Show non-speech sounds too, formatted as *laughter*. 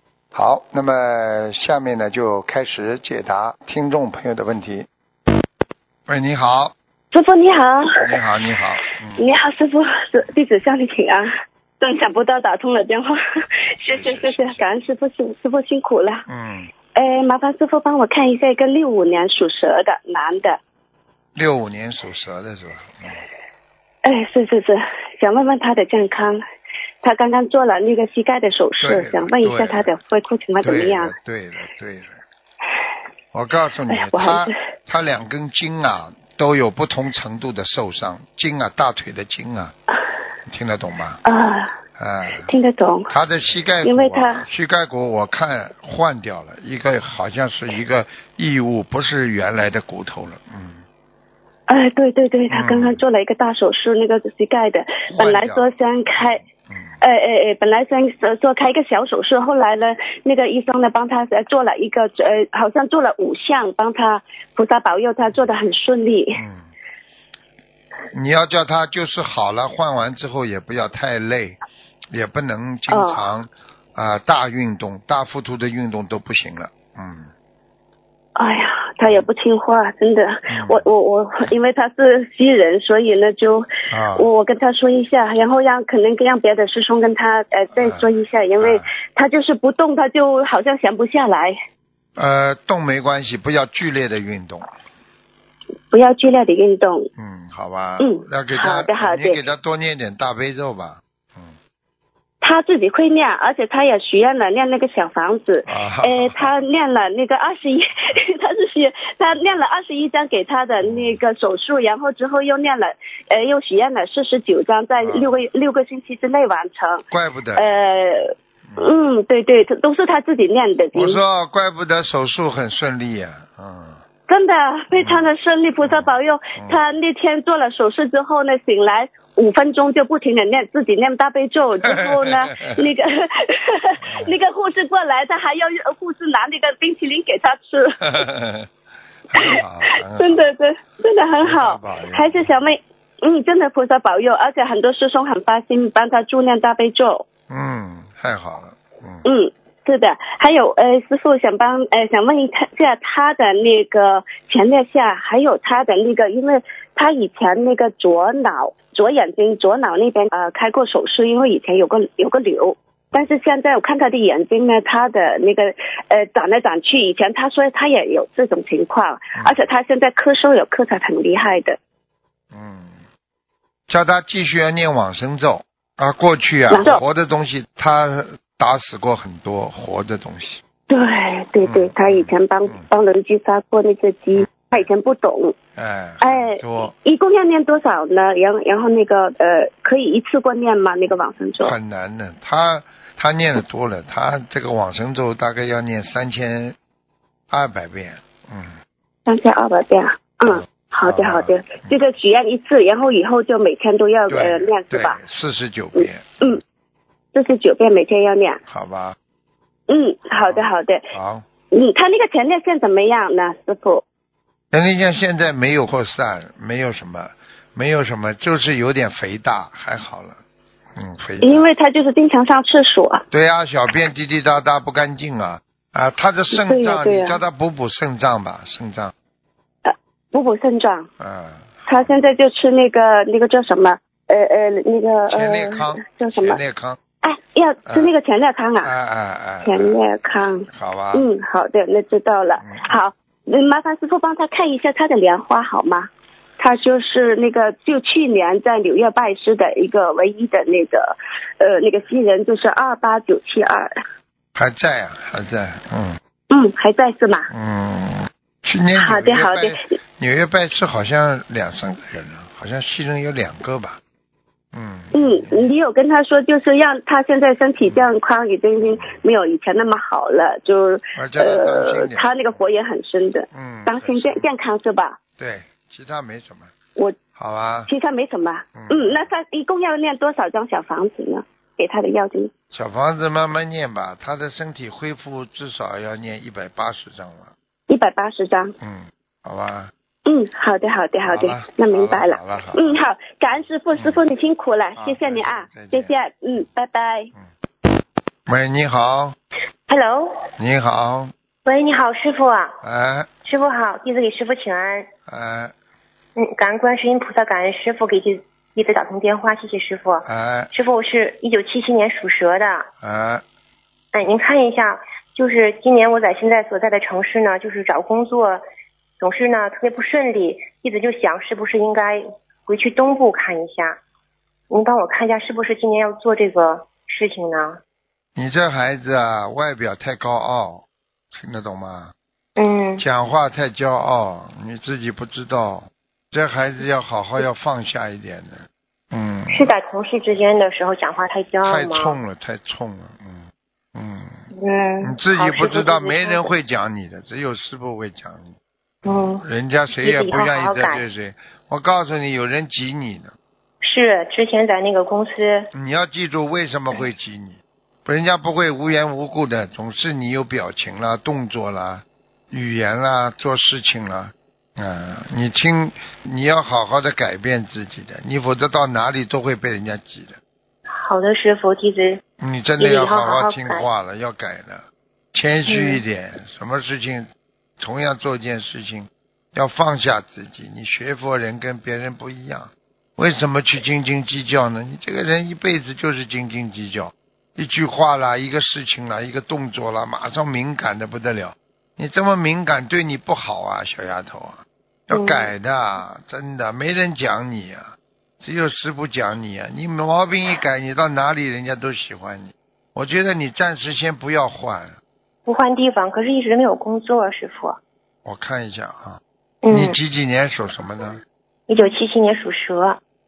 好，那么下面呢就开始解答听众朋友的问题。喂，你好，师傅你好，你好，你好，嗯，你好师傅，是弟子向你请安。真想不到打通了电话， *laughs* 谢谢是谢是谢，感恩师傅辛师傅辛苦了。嗯，哎，麻烦师傅帮我看一下一个六五年属蛇的男的。六五年属蛇的是吧？嗯，哎，是是是，想问问他的健康。他刚刚做了那个膝盖的手对了术，想问一下他的肺部情况怎么对样的？，对的，对的。我告诉你哎呀，我还他是他两根筋啊都有不同程度的受伤，筋啊，大腿的筋啊，听得懂吗？啊，啊、听得懂。他的膝盖因为骨啊他，膝盖骨我看换掉了一个，好像是一个异物，不是原来的骨头了。嗯，哎，对对对，他嗯刚刚做了一个大手术，那个膝盖的，本来说想开嗯，哎哎哎，本来想说说开一个小手术，后来呢，那个医生呢帮他呃做了一个呃，好像做了五项，帮他菩萨保佑他做的很顺利。嗯，你要叫他就是好了，换完之后也不要太累，也不能经哦常啊、大运动、大幅度的运动都不行了。嗯，哎呀，他也不听话，真的，嗯我我我，因为他是西人，所以呢就。啊，我我跟他说一下，然后让可能让别的师兄跟他呃再说一下，因为嗯他就是不动，他就好像闲不下来。呃，动没关系，不要剧烈的运动。不要剧烈的运动。嗯，好吧。嗯要给他，好的好的你给他多念点大悲咒吧。嗯他自己会念，而且他也许愿了念那个小房子。啊。呃，他念了那个二十一， *laughs* 他是许他念了二十一张给他的嗯那个手术，然后之后又念了，呃，又许愿了四十九张，在嗯六个六个星期之内完成。怪不得。呃，嗯，对对，这都是他自己念的经我，说，怪不得手术很顺利呀、嗯，，真的非常的顺利，菩萨保佑。他那天做了手术之后呢，醒来五分钟就不停的念自己念大悲咒，之后呢 *laughs* 那个 *laughs* 嗯那个护士过来，他还要护士拿那个冰淇淋给他吃。很好，很好真的真真的很好菩萨保佑，还是小妹，嗯，真的菩萨保佑，而且很多师兄很发心帮他助念大悲咒，嗯，太好了，嗯，嗯。是的，还有呃，师傅想帮呃，想问一下他的那个前列腺，还有他的那个，因为他以前那个左脑、左眼睛、左脑那边呃开过手术，因为以前有个有个瘤，但是现在我看他的眼睛呢，他的那个呃长来长去，以前他说他也有这种情况，而且他现在咳嗽有咳嗽很厉害的，嗯，叫他继续要念往生咒啊。过去啊往，生活的东西他打死过很多活的东西，对对嗯对，他以前帮、嗯帮人击杀过那只鸡，他以前不懂，哎，哎很多一共要念多少呢？然后然后那个呃，可以一次过念吗？那个往生咒？很难的。他他念的多了，他这个往生咒大概要念三千二百遍，嗯。三千二百遍啊。嗯，哦好的好的，这个许愿一次，然后以后就每天都要呃对念是对吧？，四十九遍，嗯，四十九遍每天要念。好吧，嗯，好的好的。好。嗯，他那个前列腺怎么样呢，师傅？前列腺现在没有扩散，没有什么，没有什么，就是有点肥大，还好了。嗯，肥大。因为他就是经常上厕所。对呀、小便滴滴答答不干净啊啊！他的肾对呀脏，对呀你叫他补补肾脏吧，肾脏。补补肾脏，嗯，他现在就吃那个那个叫什么？呃呃，那个前列康呃，叫什前么？列康，哎，要吃那个前列康哎啊，哎哎，前列康。好吧。嗯，好的，那知道了啊嗯。好，嗯，麻烦师傅帮他看一下他的莲花好吗？他就是那个，就去年在纽约拜师的一个唯一的那个，呃，那个新人就是二八九七二，还在啊，还在。嗯嗯，还在是吗？嗯，去年好的纽约好的拜纽约拜师好像两三个人了，好像西人有两个吧。嗯。嗯，你有跟他说，就是让他现在身体健康已经没有以前那么好了，就我叫他当心呃，点他那个火也很深的，嗯，当心健健康是吧？对，其他没什么，我好吧？其实没什么，嗯嗯，那他一共要念多少张小房子呢？给他的药精。小房子慢慢念吧，他的身体恢复至少要念一百八十章了，一百八十张，嗯，好吧？嗯，好的，好的，好的，好了那明白好了好了嗯，好，感恩师傅，师傅你辛苦了，好谢谢你啊再，见谢再谢，嗯，拜拜。喂，你好， Hello，你好，喂，你好，师傅啊，哎师傅好，弟子给师傅请安。哎嗯，感恩观世音菩萨，感恩师傅给弟弟子打通电话，谢谢师傅。哎师傅，我是一九七七年属蛇的，哎，哎，您看一下，就是今年我在现在所在的城市呢，就是找工作总是呢特别不顺利，弟子就想是不是应该回去东部看一下？您帮我看一下，是不是今年要做这个事情呢？你这孩子啊，外表太高傲，听得懂吗？嗯讲话太骄傲，你自己不知道。这孩子要好好要放下一点的，嗯，是在同事之间的时候讲话太骄傲太吗？冲了，太冲了，嗯嗯，嗯，你自己好不知道，没。师人傅会讲你的，只有师傅会讲你。嗯，人家谁也自己不要愿好好意得改罪谁。我告诉你，有人挤你的，是之前在那个公司，你要记住为什么会挤你。人家不会无缘无故的，总是你有表情啦、动作啦、语言啦、做事情啦。啊、你听，你要好好的改变自己的，你否则到哪里都会被人家挤的。好的师傅弟子，你真的要以后好好好听话了，要改了，谦虚一点。什么事情，同样做一件事情，要放下自己。你学佛人跟别人不一样，为什么去斤斤计较呢？你这个人一辈子就是斤斤计较，一句话啦，一个事情啦，一个动作啦，马上敏感的不得了。你这么敏感对你不好啊，小丫头啊，要嗯改的啊，真的没人讲你啊。只有师傅讲你啊，你毛病一改，你到哪里人家都喜欢你。我觉得你暂时先不要换，不换地方，可是一直没有工作，师傅。我看一下啊，你嗯，几几年属什么呢？一九七七年属蛇。